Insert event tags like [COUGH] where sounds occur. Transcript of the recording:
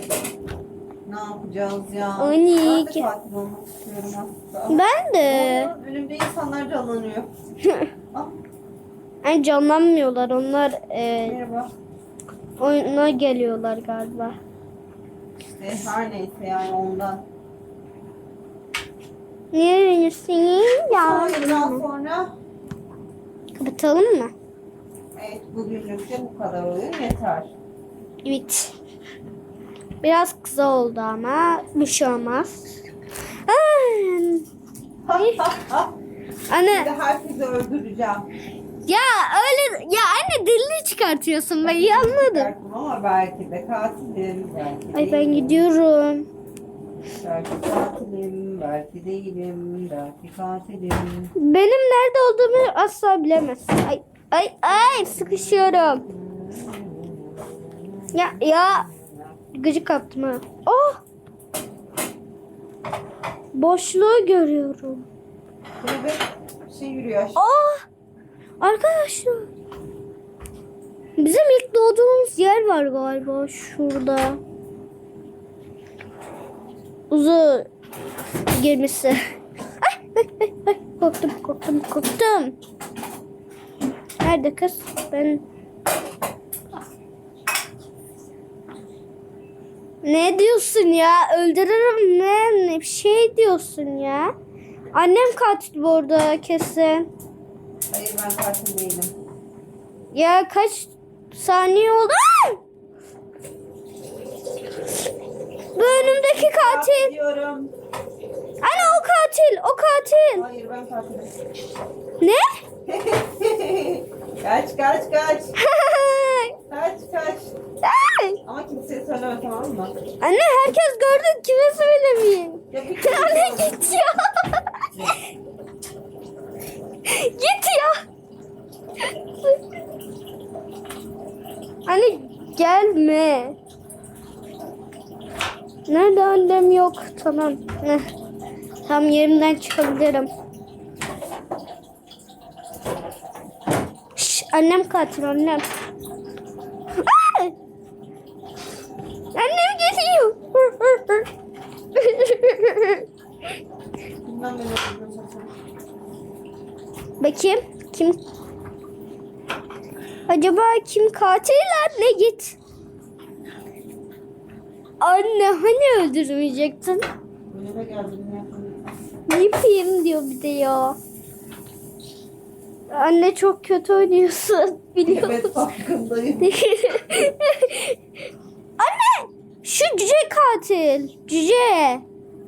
Ne yapacağız ya? Ben de katil olmak istiyorum aslında. Ben de. Ama Önümde insanlar canlanıyor. [LAUGHS] Yani canlanmıyorlar. Onlar e, merhaba. oyuna geliyorlar galiba. İşte her neyse yani ondan. Neresin ya? Oyundan sonra Kapatalım mı? evet bugünlük de bu kadar oyun yeter. Evet. Biraz kısa oldu ama bir şey olmaz. Ay, [LAUGHS] Anne Şimdi herkesi öldüreceğim. Ya öyle ya anne dilini çıkartıyorsun ben iyi anladım. Belki ama belki de katilim. Belki Ay ben değilim. gidiyorum. Belki katilim, belki değilim, belki katilim. Benim nerede olduğumu asla bilemez. Ay ay ay sıkışıyorum. Ya ya gıcık kaptım ha. Oh! Boşluğu görüyorum. Şöyle bir şey yürüyor. Oh! Arkadaşlar. Bizim ilk doğduğumuz yer var galiba şurada. Uzun gemisi. [LAUGHS] Ay, ay, ay, ay. Korktum, korktum, korktum. Nerede kız? Ben... Ne diyorsun ya? Öldürürüm ne? Ne şey diyorsun ya? Annem katil bu arada kesin. Hayır ben katil değilim. Ya kaç saniye oldu? Bu önümdeki katil. Diyorum. Ana o katil. O katil. Hayır ben katilim. Ne? [LAUGHS] kaç kaç kaç. Kaç kaç. Ay! Ama kimseye söyleme tamam mı? Anne herkes gördü. Kime söylemeyeyim? Ya bir Anne git ya. [LAUGHS] git ya. Anne gelme. Nerede annem yok. Tamam. Heh. Tam yerimden çıkabilirim. Şş, annem katil annem. Aa! Annem geliyor. Bilmem beni öldürüyorsun. Bakayım kim? Acaba kim katil anne git. Anne hani öldürmeyecektin? Ne yapayım? Diyor bir de ya. Anne çok kötü oynuyorsun [LAUGHS] biliyor Evet farkındayım. [LAUGHS] Anne şu cüce katil. Cüce.